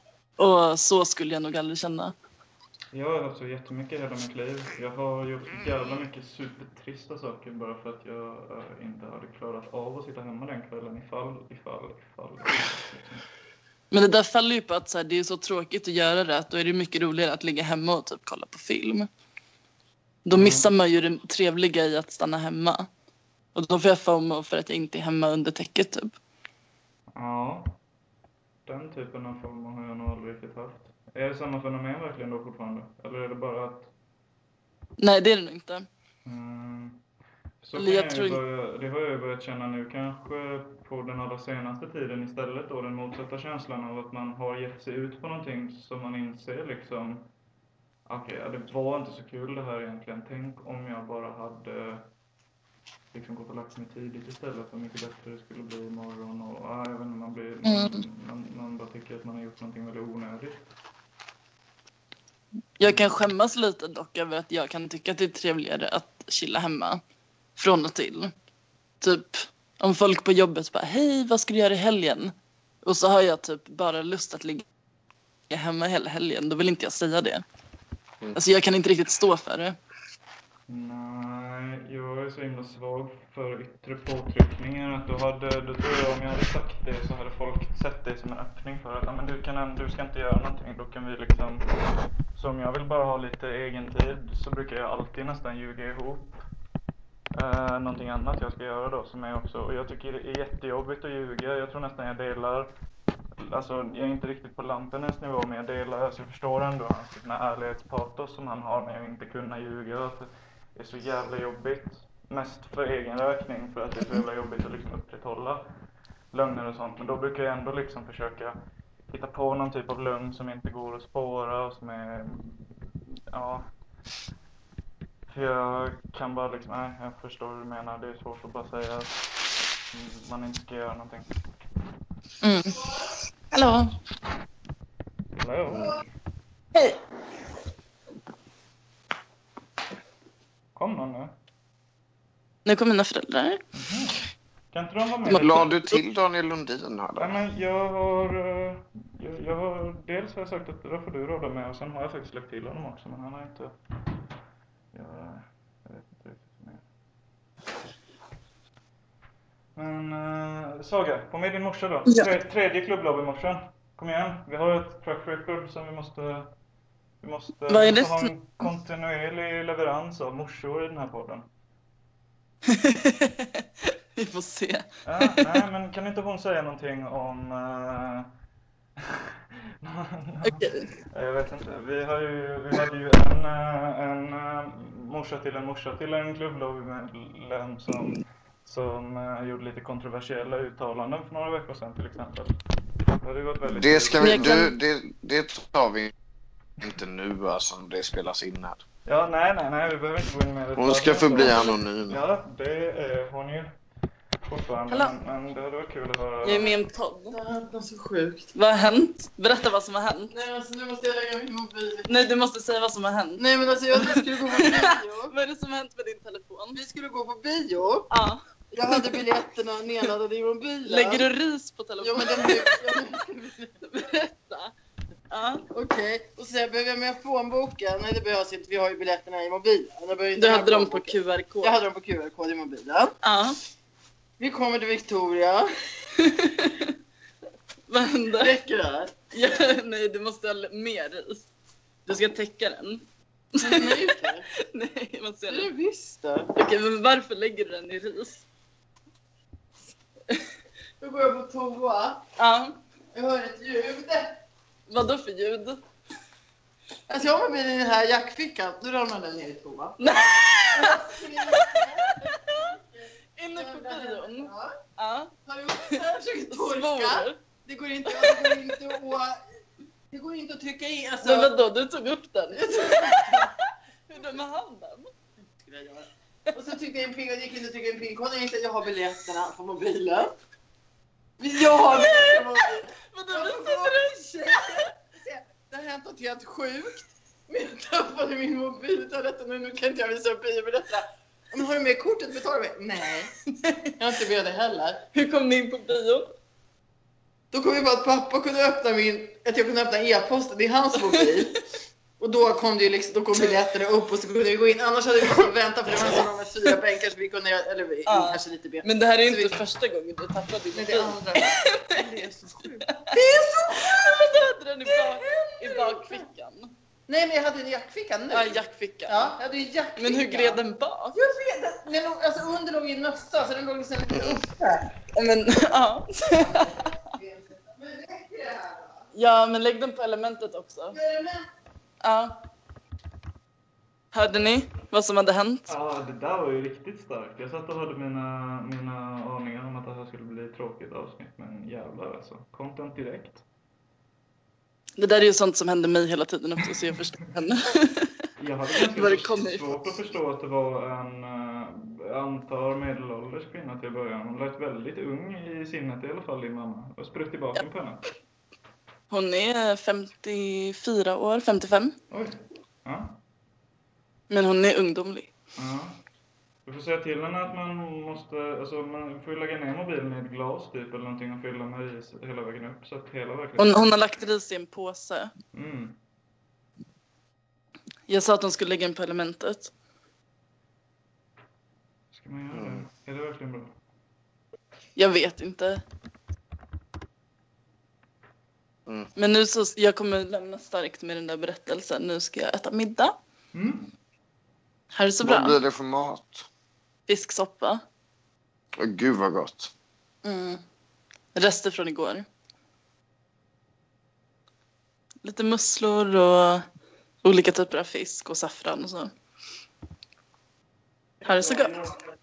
Och så skulle jag nog aldrig känna. Jag har varit så jättemycket hela mitt liv. Jag har gjort så jävla mycket supertrista saker bara för att jag eh, inte hade klarat av att sitta hemma den kvällen ifall, ifall, ifall. Men det där faller ju på att så här, det är så tråkigt att göra det att då är det mycket roligare att ligga hemma och typ kolla på film. Då Mm. missar man ju det trevliga i att stanna hemma. Och då får jag FOMO för att jag inte är hemma under täcket typ. Ja. Den typen av form har jag nog aldrig riktigt haft. Är det samma fenomen verkligen då fortfarande? Eller är det bara att Nej, det är det nog inte. Mm. Så Eller kan jag jag ju tror- börja, det har jag ju börjat känna nu kanske på den allra senaste tiden istället då den motsatta känslan av att man har gett sig ut på någonting som man inser liksom okej, ja, det var inte så kul det här egentligen. Tänk om jag bara hade liksom gått och lagt mig tidigt istället, vad mycket bättre det skulle bli imorgon och ah, jag vet inte, man blir, Mm. man, man, man bara tycker att man har gjort någonting väldigt onödigt. Jag kan skämmas lite dock över att jag kan tycka att det är trevligare att chilla hemma från och till. Typ om folk på jobbet bara hej vad ska du göra i helgen? Och så har jag typ bara lust att ligga hemma hela helgen. Då vill inte jag säga det. Mm. Alltså jag kan inte riktigt stå för det. Nej, jag är så himla svag för yttre påtryckningar att då hade, då tror jag om jag hade sagt det så hade folk sett det som en öppning för att "Ja, men du, kan, ändå- du ska inte göra någonting, då kan vi liksom Så om jag vill bara ha lite egen tid så brukar jag alltid nästan ljuga ihop eh, någonting annat jag ska göra då som är också, och jag tycker det är jättejobbigt att ljuga, jag tror nästan jag delar Alltså jag är inte riktigt på Lampinens nivå men jag delar, alltså, jag förstår ändå hans liksom, ärlighetspatos som han har med att inte kunna ljuga och att det är så jävla jobbigt. Mest för egen räkning för att det är så jävla jobbigt att liksom upprätthålla lögner och sånt. Men då brukar jag ändå liksom försöka hitta på någon typ av lögn som inte går att spåra och som är... Ja. För jag kan bara liksom, nej jag förstår vad du menar. Det är svårt att bara säga att mm, man inte ska göra någonting. Mm. Hallå. Hallå? Hej. Kom någon nu? Nu kom mina föräldrar. Kan inte de vara med? La du till Daniel Lundin här Nej, då? men jag har, eh, jag, jag har... Dels har jag sagt att det där får du råda med och sen har jag faktiskt lagt till honom också men han har inte... Jag, jag vet inte riktigt mer. Men eh, Saga, få med din morsa då. Ja. Tre, tredje klubblobbymorsan. Kom igen, vi har ett track record som vi måste... Vi måste Vad är det ha en som- kontinuerlig leverans av morsor i den här podden. Vi får se. Ja, nej, men kan inte hon säga någonting om... eh, Okej. Jag vet inte. Vi, har ju, vi hade ju en, eh, en eh, morsa till en morsa till en klubblobbymedlem som, som eh, gjorde lite kontroversiella uttalanden för några veckor sedan till exempel. Det hade ju varit väldigt Det ska vi, Jag kan- du, det, det tar vi inte nu alltså, när det spelas in här. Ja, nej, nej, nej, vi behöver inte gå in med det. Hon ska förbli anonym. Ja, det är hon ju fortfarande. Hallå. Men, men det hade varit kul att höra. Jag är med i en podd. Det har hänt något så sjukt. Vad har hänt? Berätta vad som har hänt. Nej, alltså, nu måste jag lägga min mobil. Nej, du måste säga vad som har hänt. Nej, men alltså jag skulle gå på bio. Vad är det som har hänt med din telefon? Vi skulle gå på bio. Ja. Jag hade biljetterna nedladdade i mobilen. Lägger du ris på Jo, men telefonen? den är... ja, men- Berätta. Ja. Okej. Och så säger jag, behöver jag med plånboken? Nej, det behövs inte. Vi har ju biljetterna i mobilen. Jag behöver inte Du ha hade dem på plånboken. QR-kod? Jag hade dem på QR-kod i mobilen. Ja. Vi kommer till Victoria. Vad hände? Räcker det här? Ja, nej, du måste ha mer ris. Du ska täcka den. Nej, okej. Nej, man ser Det är det. det visst det. Okej, men varför lägger du den i ris? Då går jag på toa. Ja. Jag hör ett ljud. Vad då för ljud? Alltså jag har mobilen i den här jackfickan. Då ramlar den ner i toa. Nej. Inne på bion? Ja. Ja. Tar upp den, försöker torka. Alltså- Svor. Det går inte, det går inte att... Det går inte att trycka in. Alltså, Men vadå, du tog upp den? Hur då med handen? skulle jag göra. Och så tryckte jag in pin och det gick inte att trycka in pinkoden. Jag hittade jag har biljetterna på mobilen. Jag har biljetterna på mobilen. Vadå, Jag vi får gå sitter och se. Det har hänt något helt sjukt. Men jag tappade min mobil utan detta nu. Nu kan inte jag visa upp biobiljetterna. Men har du med kortet? Betalar du med? Nej. Jag har inte med det heller. Hur kom ni in på bion? Då kom vi på att pappa kunde öppna min, att jag kunde öppna e-posten i hans mobil. Och då kom det ju liksom, då kom biljetterna upp och så kunde vi gå in. Annars hade vi fått vänta för det var en sån här med fyra bänkar så vi kunde, eller vi, Ja. kanske lite mer. Men det här är ju Så inte första gången du tappade din Alltså, Men mobil. det andra. Det är så sjukt. Men du hade den i, bak, i bakfickan. Nej men jag hade en jackficka nu. Ja, jackfickan. Ja, jag hade ju en jackficka. Men hur gled den bak? Jag vet inte. Den låg- Alltså under låg ju en mössa så den låg liksom lite uppe. Men, ja. Men räcker det här då? ja, men lägg den på elementet också. Gör det med? Ja. Hörde ni vad som hade hänt? Ja, det där var ju riktigt starkt. Jag satt och hade mina, mina aningar om att det här skulle bli ett tråkigt avsnitt, men jävlar alltså. Content direkt. Det där är ju sånt som händer mig hela tiden också så jag förstår henne. Jag hade Var det ganska kommer det ifrån. svårt att förstå att det var en, eh, jag antar, medelålders kvinna till början. Hon lät väldigt ung i sinnet i alla fall, din mamma. Och sprutt i baken på henne. Hon är 54 år, 55. Oj. Ja. Men hon är ungdomlig. Ja. Du får säga till henne att man måste, alltså man får ju lägga ner mobilen i ett glas typ eller någonting och fylla med is hela vägen upp så att hela verkligen... Hon, hon har lagt ris i en påse. Mm. Jag sa att hon skulle lägga den på elementet. Ska man göra Mm. det? Är det verkligen bra? Jag vet inte. Mm. Men nu så, jag kommer lämna starkt med den där berättelsen. Nu ska jag äta middag. Mm. Här är så Vad bra. blir det för mat? Fisksoppa. Åh, gud vad gott. Mm. Rester från igår. Lite musslor och olika typer av fisk och saffran och så. Här är så gott.